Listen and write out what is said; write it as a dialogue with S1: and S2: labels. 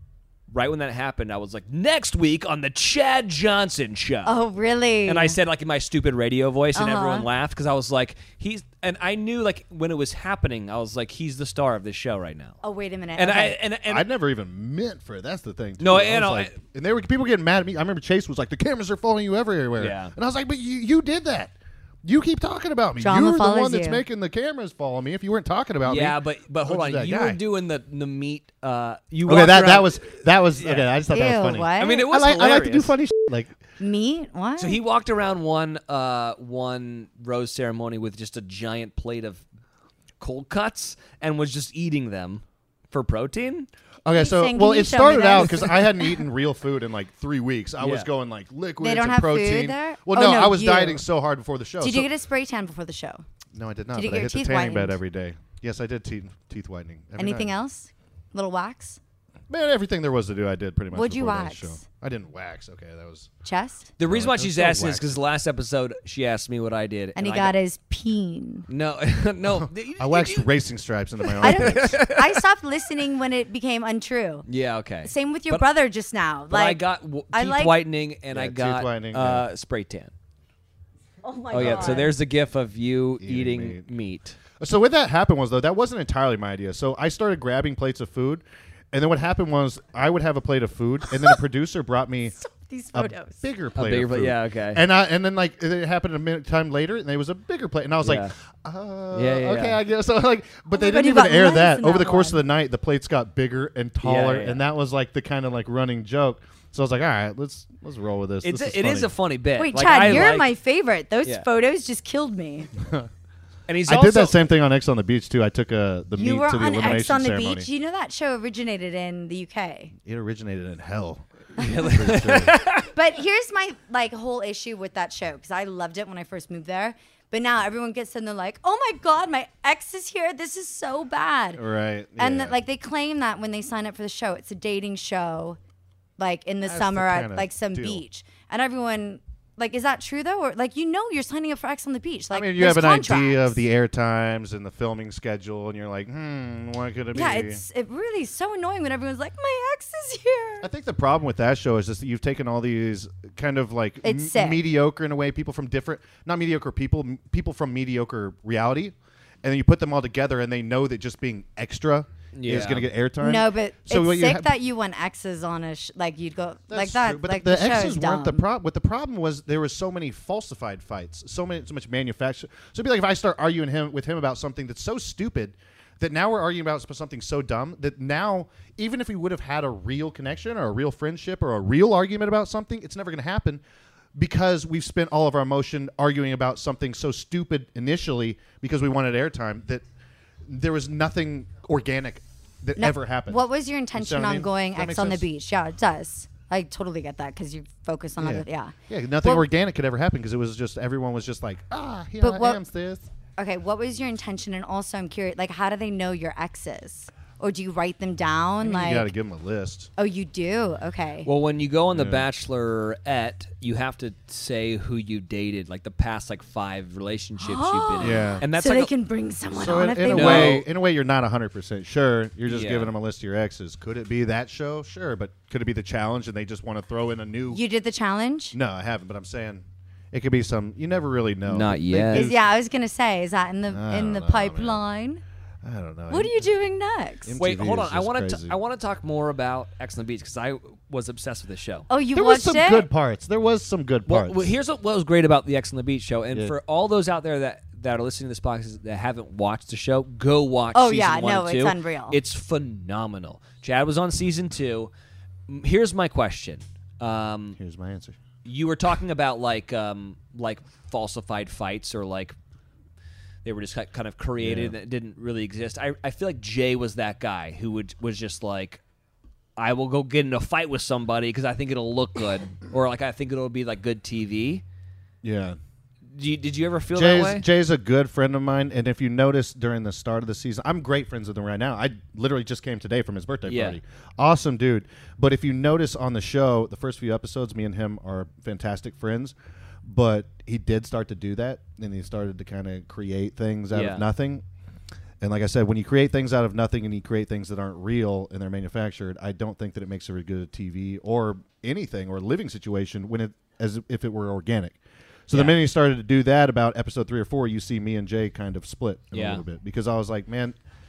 S1: right when that happened I was like next week on the Chad Johnson show.
S2: oh really?
S1: And I said like in my stupid radio voice, and
S2: Uh-huh.
S1: everyone laughed because I was like, he's. And I knew like when it was happening, I was like, he's the star of this show right now.
S2: Oh wait a minute.
S1: And
S2: okay.
S1: I and, and
S3: I'd never even meant for it. That's the thing.
S1: No,
S3: too.
S1: you know,
S3: was like, and there were people getting mad at me. I remember Chase was like, "The cameras are following you everywhere,"
S1: Yeah.
S3: and I was like, "But you, you did that. You keep talking about me.
S2: Drama
S3: You're the
S2: follows
S3: one that's
S2: you.
S3: making the cameras follow me. If you weren't talking about me,
S1: yeah, but but hold
S3: who's
S1: on,
S3: that
S1: you
S3: guy?
S1: were doing the the meat. Uh, you
S3: okay,
S1: walked
S3: that, that
S1: around-
S3: was that was okay. I just thought that
S2: Ew,
S3: was funny.
S2: what?
S1: I mean, it was
S3: I like, I like to do
S1: hilarious.
S3: funny shit. like
S2: me. What?
S1: So he walked around one uh one rose ceremony with just a giant plate of cold cuts and was just eating them for protein.
S3: okay.
S1: He's
S3: So
S1: saying,
S3: well,
S1: "Can you
S3: it
S1: show me
S3: started out
S1: this?"
S3: because I hadn't eaten real food in like three weeks. I was
S1: Yeah.
S3: going like liquids
S2: don't
S3: and
S2: have food
S3: protein.
S2: there?
S3: Well,
S2: Oh,
S3: no,
S2: no,
S3: I was
S2: you.
S3: dieting so hard before the show.
S2: Did
S3: so-
S2: you get a spray tan before the show?
S3: No, I did not.
S2: Did you
S3: but
S2: get your
S3: I hit the
S2: teeth
S3: tanning bed
S2: whitened?
S3: every day. Yes, I did teeth teeth whitening. every
S2: Anything
S3: night.
S2: else? Little wax,
S3: Man, everything there was to do, I did pretty much.
S2: What'd you
S3: before that
S2: wax?
S3: show. I didn't wax. Okay, that was.
S2: chest,
S1: The reason why
S3: Don't-
S1: she's
S3: don't
S1: asking is
S3: wax.
S1: because last episode she asked me what I did,
S2: and he
S1: I
S2: got, his peen.
S1: no, no.
S3: I waxed racing stripes into my
S2: I
S3: arm.
S2: don't. I stopped listening when it became untrue.
S1: Yeah, okay.
S2: Same with your
S1: But-
S2: brother just now.
S1: But
S2: like
S1: I got w- teeth
S2: I like-
S1: whitening and
S3: Yeah,
S1: I
S3: teeth
S1: got
S3: whitening,
S1: uh, spray tan.
S2: Oh my
S1: oh yeah, so there's the gif of you eating, meat.
S3: So what that happened was though that wasn't entirely my idea. So I started grabbing plates of food, and then what happened was I would have a plate of food, and then a producer brought me
S2: these
S3: a
S2: photos.
S3: bigger plate.
S1: bigger
S3: of
S1: plate-
S3: food.
S1: yeah, okay.
S3: And I and then like it happened a minute time later, and it was a bigger plate, and I was
S1: Yeah.
S3: like, oh,
S1: Yeah, yeah,
S3: okay,
S1: yeah.
S3: I guess. So like, but they
S2: my God,
S3: didn't
S2: you
S3: even
S2: got
S3: air
S2: less
S3: that.
S2: in
S3: Over
S2: that
S3: the course of the night, the plates got bigger and taller,
S1: yeah.
S3: and that was like the kind of like running joke. So I was like, all right, let's let's roll with this.
S1: It's
S3: This
S1: a, it is a funny bit.
S2: Wait,
S1: Like,
S2: Chad,
S1: I
S2: you're
S1: like-
S2: my favorite. Those
S1: Yeah.
S2: photos just killed me.
S4: And he's
S3: I did that
S4: also-
S3: same thing on X on the Beach too. I took uh, the
S2: you
S3: meat
S2: were
S3: to the
S2: on
S3: elimination
S2: X on the
S3: ceremony.
S2: Beach. You know that show originated in the UK.
S3: It originated in hell.
S2: But here's my like whole issue with that show because I loved it when I first moved there. But now everyone gets in, they're like, "Oh my god, my ex is here. This is so bad."
S3: right.
S2: And
S3: yeah.
S2: that like they claim that when they sign up for the show, it's a dating show, like in the
S3: That's the
S2: summer at
S3: kinda
S2: like some
S3: deal.
S2: beach, and everyone like, is that true though? Or like you know you're signing up for X on the beach. Like
S3: I mean, you
S2: there's
S3: have an
S2: contract.
S3: idea of the air times and the filming schedule, and you're like, hmm, what could it
S2: Yeah,
S3: be?
S2: it's it really is so annoying when everyone's like, "My ex is here."
S3: I think the problem with that show is just that you've taken all these kind of like
S2: It's sick.
S3: mediocre in a way people from different, not mediocre people, m- people from mediocre reality, and then you put them all together, and they know that just being extra is
S1: Yeah.
S3: going to get airtime.
S2: No, but
S3: so what
S2: it's
S3: you
S2: sick
S3: have-
S2: that you won X's on a sh- like you'd go like
S3: That's
S2: that.
S3: true, but
S2: like
S3: the,
S2: show
S3: X's
S2: is
S3: weren't the
S2: dumb.
S3: problem. What the problem was, there was so many falsified fights, so many, so much manufacture. So it'd be like if I start arguing him with him about something that's so stupid that now we're arguing about something so dumb that now even if we would have had a real connection or a real friendship or a real argument about something, it's never going to happen because we've spent all of our emotion arguing about something so stupid initially because we wanted airtime that there was nothing organic that
S2: No,
S3: ever happened.
S2: What was your
S3: You see
S2: intention
S3: what I
S2: on
S3: mean?
S2: going
S3: Does that
S2: X
S3: make
S2: on the
S3: sense?
S2: beach? Yeah, it does. I totally get that because you focus on other yeah.
S3: Yeah, nothing
S2: Well-
S3: organic could ever happen because it was just everyone was just like, ah, here I am. sis.
S2: Okay, what was your intention? And also, I'm curious, like, how do they know your exes, or do you write them down?
S3: I mean,
S2: like,
S3: you gotta give them a list.
S2: oh, you do. Okay.
S1: Well, when you go on the
S3: Yeah.
S1: Bachelorette, you have to say who you dated, like the past like five relationships you've been in.
S3: Yeah.
S1: and that's
S2: so
S1: like
S2: they
S1: a-
S2: can bring someone
S3: So
S2: on
S3: in,
S2: if
S3: in
S2: they want.
S3: a way, in a way, you're not 100 percent sure. You're just
S1: Yeah.
S3: giving them a list of your exes. Could it be that show? Sure, but could it be the challenge and they just want to throw in a new?
S2: You did the challenge.
S3: no, I haven't. But I'm saying it could be some. You never really know.
S1: Not
S3: They
S1: yet.
S3: do-
S2: Is, yeah, I was gonna say, is that in the
S3: I
S2: in
S3: don't
S2: the
S3: know, man.
S2: pipeline?
S3: I don't know.
S2: What are you doing next?
S1: Wait, hold on.
S3: is
S1: I
S3: just
S1: want to.
S3: crazy.
S1: I want to talk more about X on the Beach because I was obsessed with this show.
S2: Oh, you
S3: there was
S2: watched
S3: some
S2: it.
S3: good parts. There was some good
S1: Well,
S3: parts.
S1: well, here's what was great about the X on the Beach show, and
S3: Yeah.
S1: for all those out there that that are listening to this podcast that haven't watched the show, go watch.
S2: Oh,
S1: season
S2: yeah,
S1: one
S2: no,
S1: and
S2: it's
S1: two.
S2: unreal.
S1: It's phenomenal. Chad was on season two. M- Here's my question. Um,
S3: here's my answer.
S1: You were talking about like um, like falsified fights or like they were just ki- kind of created
S3: Yeah.
S1: that didn't really exist. I, I feel like Jay was that guy who would was just like, I will go get in a fight with somebody because I think it'll look good, or like I think it'll be like good TV.
S3: Yeah.
S1: Do you, did you ever feel
S3: Jay's,
S1: that way?
S3: Jay's a good friend of mine, and if you notice during the start of the season, I'm great friends with him right now. I literally just came today from his birthday
S1: Yeah.
S3: party. Awesome dude. But if you notice on the show, the first few episodes, me and him are fantastic friends. But he did start to do that, and he started to kind of create things out
S1: Yeah.
S3: of nothing. And like I said, when you create things out of nothing and you create things that aren't real and they're manufactured, I don't think that it makes for a good TV or anything or living situation when it as if it were organic. So the minute you started to do that about episode three or four, you see me and Jay kind of split in
S1: Yeah.
S3: a little bit because I was like, man,